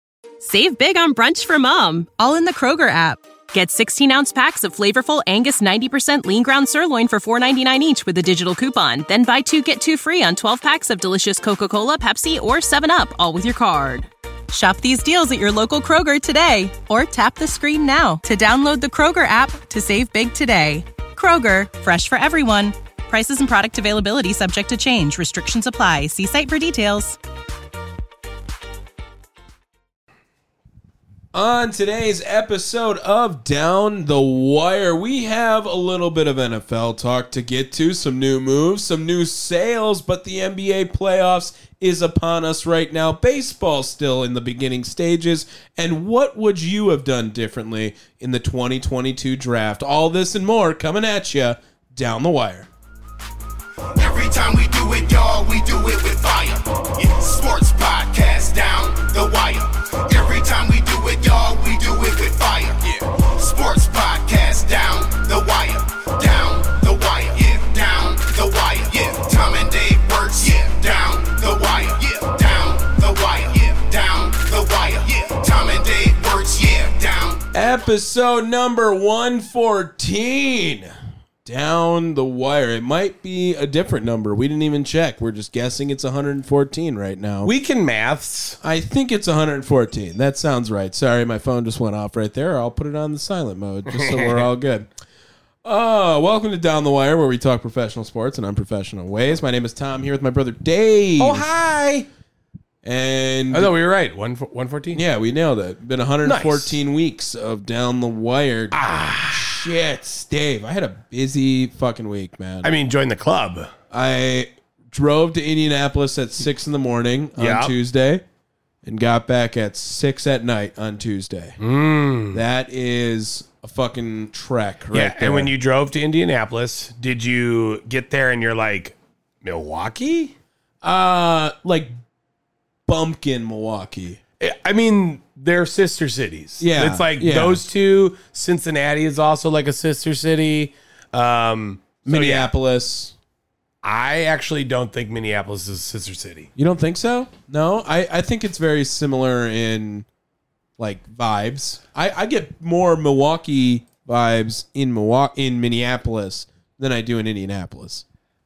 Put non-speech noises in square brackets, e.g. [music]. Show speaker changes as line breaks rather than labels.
Save big on brunch for mom, all in the Kroger app. Get 16 ounce packs of flavorful Angus 90% lean ground sirloin for $4.99 each with a digital coupon. Then buy two get two free on 12 packs of delicious Coca Cola, Pepsi, or 7UP, all with your card. Shop these deals at your local Kroger today or tap the screen now to download the Kroger app to save big today. Kroger, fresh for everyone. Prices and product availability subject to change. Restrictions apply. See site for details.
On today's episode of Down the Wire, we have a little bit of NFL talk to get to, some new moves, some new sales, but the NBA playoffs is upon us right now. Baseball still in the beginning stages, and what would you have done differently in the 2022 draft? All this and more coming at you down the wire.
Every time we do it, y'all, we do it with fire. Yeah, sports podcast down the wire. Every time we do it, y'all, we do it with fire. Yeah, sports podcast down the wire. Down the wire. Yeah, down the wire. Yeah, Tom and Dave works. Yeah, down the wire. Yeah, down the wire. Yeah, down the wire. Yeah, Tom and Dave works. Yeah, down.
Episode number 114. Down the wire. It might be a different number. We didn't even check. We're just guessing it's 114 right now.
We can maths.
I think it's 114. That sounds right. Sorry, my phone just went off right there. I'll put it on the silent mode just so we're all
[laughs]
good. Uh, welcome to Down the Wire, where we talk professional sports in unprofessional ways. My name is Tom here with my brother Dave.
Oh hi!
And
Oh no, we were right. One one fourteen.
yeah, we nailed it. Been 114 weeks of Down the Wire. Ah, shit, Dave. I had a busy fucking week, man.
I mean, join the club.
I drove to Indianapolis at six in the morning on
Yeah.
Tuesday and got back at six at night on Tuesday. That is a fucking trek, right?
Mm. yeah.
there.
And when you drove to Indianapolis, did you get there and you're like Milwaukee?
uh like bumpkin Milwaukee.
I- I mean, they're sister cities.
Yeah,
it's like
yeah.
those two. Cincinnati is also like a sister city. Um, so yeah,
Minneapolis.
I actually don't think Minneapolis is a sister city.
You don't think so? No? I, I think it's very similar in like vibes. I, I get more Milwaukee vibes in Milwaukee in Minneapolis than I do in Indianapolis.